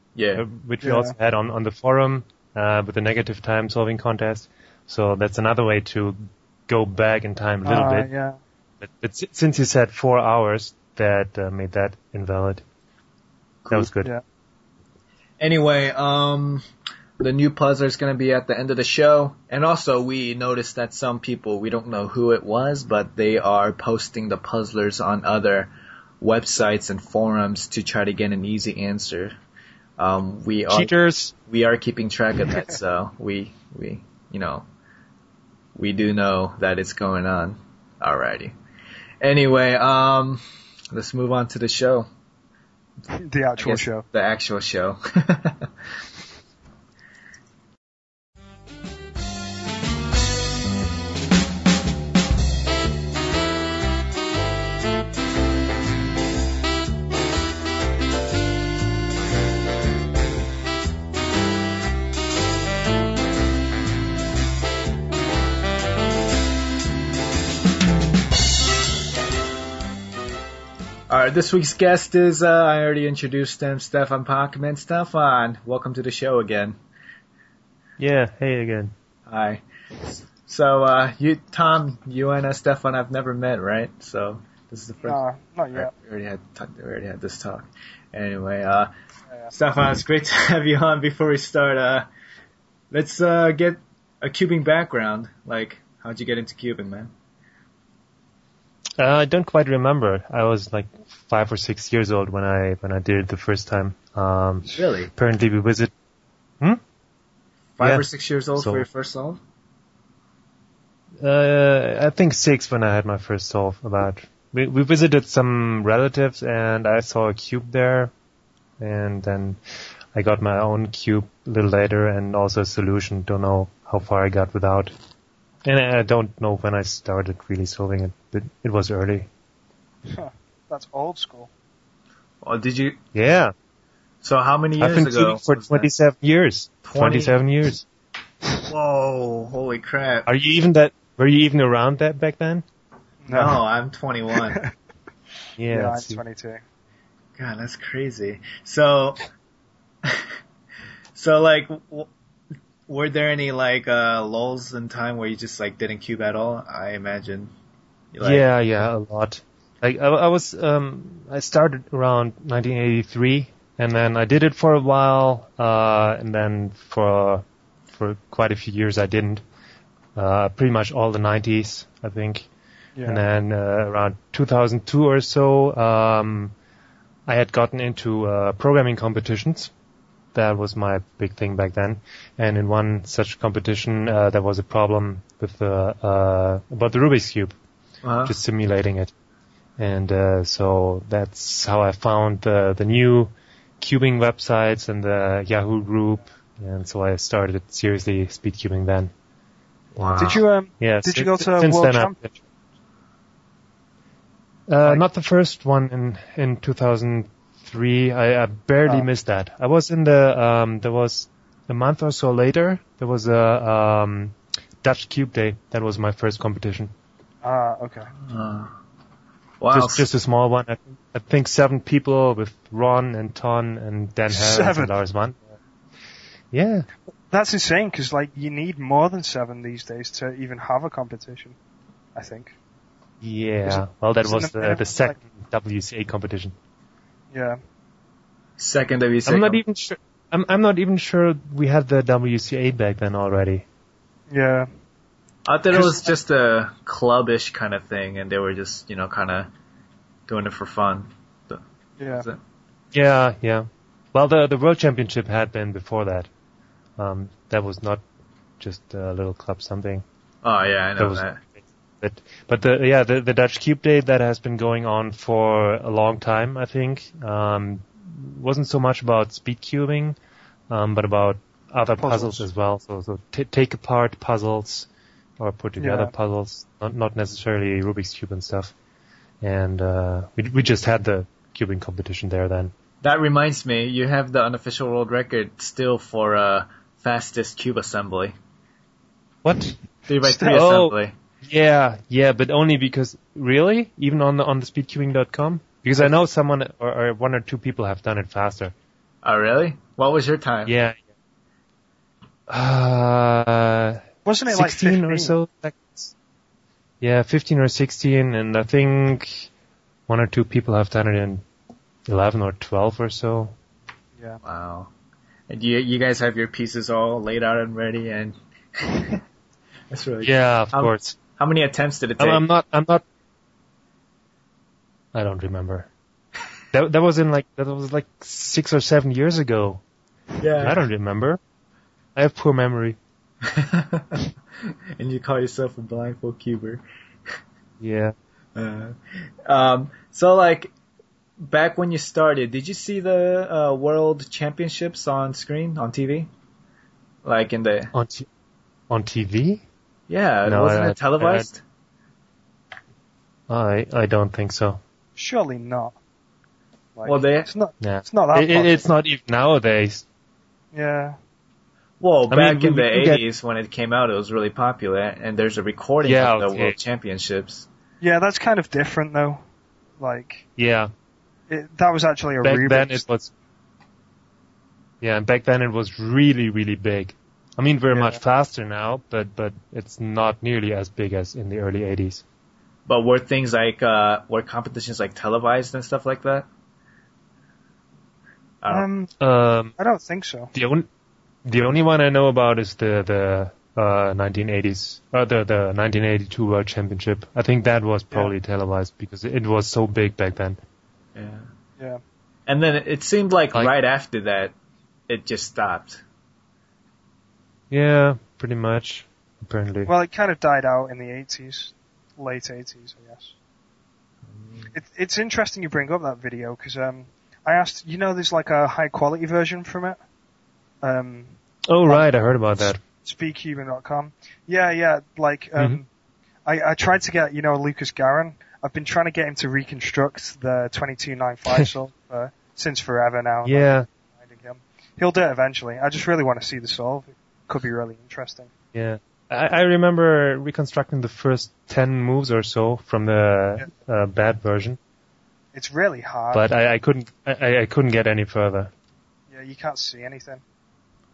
yeah. which we Yeah. also had on on the forum uh, with the negative time solving contest. So that's another way to go back in time a little Uh, bit. Yeah. But, but s- since you said four hours, that uh, made that invalid. That was good. Yeah. anyway, um, the new puzzler is going to be at the end of the show. And also, we noticed that some people, we don't know who it was, but they are posting the puzzlers on other websites and forums to try to get an easy answer. Um, we are Cheaters. we are keeping track of that, so we we you know we do know that it's going on. Alrighty. Anyway, um, let's move on to the show. The actual Yes, show. The actual show. All right, this week's guest is, uh, I already introduced him, Stefan Parkman. Stefan, welcome to the show again. Yeah. Hey again. Hi. So, uh, you, Tom, you and uh, Stefan, I've never met, right? So, this is the first. Nah, not yet. We already had t- we already had this talk. Anyway, uh, Yeah. Stefan, it's great to have you on. Before we start, uh, let's uh, get a cubing background. Like, how'd you get into cubing, man? Uh, I don't quite remember. I was like five or six years old when I when I did it the first time. Um, Really? apparently we visit. Five Yeah. or six years old So- for your first solve? Uh, I think six when I had my first solve. About we, we visited some relatives and I saw a cube there, and then I got my own cube a little later and also a solution. Don't know how far I got without, and I I don't know when I started really solving it. But it was early. That's old school. Or Oh, did you? Yeah, So, how many years I've been ago? cubing for was that? 27 years. 20? 27 years. Whoa! Holy crap! Are you even that? Were you even around that back then? No, Oh, I'm 21. Yeah. Yeah, I'm see. 22. God, that's crazy. So, so like, w- were there any like uh lulls in time where you just like didn't cube at all? I imagine. Like, yeah, yeah, a lot. Like I, I was, um, I started around 1983 And then I did it for a while, uh, and then for for quite a few years I didn't. Uh, pretty much all the 90s, I think. Yeah. And then uh, around 2002 or so, um, I had gotten into uh, programming competitions. That was my big thing back then. And in one such competition, uh, there was a problem with the uh, about the Rubik's cube, Uh-huh. just simulating it. And uh, so that's how I found the the new cubing websites and the Yahoo group. And so I started seriously speed cubing then. wow. Did you um? Yeah. Did you since- go to since World then I've- Championship? Uh, Like- not the first one in in 2003. I, I barely Oh. missed that. I was in the um. There was a month or so later. There was a um Dutch Cube Day. That was my first competition. Ah, okay. Uh, wow. Just just a small one. I, I think seven people with Ron and Ton and Dan Harris Seven. and Lars Mann. Yeah. That's insane because like you need more than seven these days to even have a competition. I think. Yeah. Well, that is it was the the, the minimum, second WCA competition. Yeah. Second WC. I'm not even sure. I'm I'm not even sure we had the WCA back then already. Yeah. I thought it was just a clubbish kind of thing, and they were just you know kind of doing it for fun. Yeah. Is it- Yeah, yeah. Well, the the world championship had been before that. Um, that was not just a little club something. Oh yeah, I That know was- that. But but the yeah the the Dutch Cube Day that has been going on for a long time. I think um, wasn't so much about speed cubing, um, but about other puzzles, Puzzles. as well. So so t- take apart puzzles or put together Yeah. puzzles, not not necessarily Rubik's cube and stuff. And uh, we we just had the cubing competition there then. That reminds me, you have the unofficial world record still for uh, fastest cube assembly, What? three by three Oh. assembly. Yeah, yeah, but only because really, even on the on the speedcubing.com, because I know someone or, or one or two people have done it faster. Oh really? What was your time? Yeah. Uh, Wasn't it like 16 15? or so seconds. Yeah, 15 or 16, and I think one or two people have done it in 11 or 12 or so. Yeah. Wow. And you you guys have your pieces all laid out and ready, and that's really. Yeah, Um, of Um, course. How many attempts did it I'm, take? I'm not. I'm not. I don't remember. That that was in like that was like six or seven years ago. yeah. I don't remember. I have poor memory. and you call yourself a blindfold cuber. Yeah. Uh, um, so like back when you started, did you see the uh, world championships on screen on TV? Like in the On t- on TV? yeah, No, wasn't I- I- it televised? I I don't think so. Surely not. Like, Well, they- it's not. Yeah. It's not that. It- it- it's not even nowadays. possible. yeah. well, I back mean, in we- the we do get- '80s when it came out, it was really popular, and there's a recording Yeah, of the okay. world championships. Yeah, that's kind of different though. Like Yeah. it, that was actually a back remix. then it was yeah and back then it was really really big i mean we're Yeah. much faster now but but it's not nearly as big as in the early 80s But were things like uh, were competitions like televised and stuff like that? I don't- um, um I don't think so. the only the only one i know about is the the uh 1980s or the the 1982 world championship i think that was probably televised because it was so big back then yeah. Yeah. And then it seemed like, Like- right after that, it just stopped. yeah pretty much apparently Well, it kind of died out in the 80s, late 80s, I guess. It, it's interesting you bring up that video because um, I asked, you know, there's like a high quality version from it. Um, oh right i heard about that speakhuman.com. Yeah, yeah. Like, um, I, I tried to get, you know, Lucas Garin. I've been trying to get him to reconstruct the 2295 song uh, since forever now. yeah Finding him. He'll do it eventually. I just really want to see the solve. It could be really interesting. Yeah. I, I remember reconstructing the first 10 moves or so from the uh, bad version, It's really hard. but I, I couldn't, I, I couldn't get any further. yeah, you can't see anything.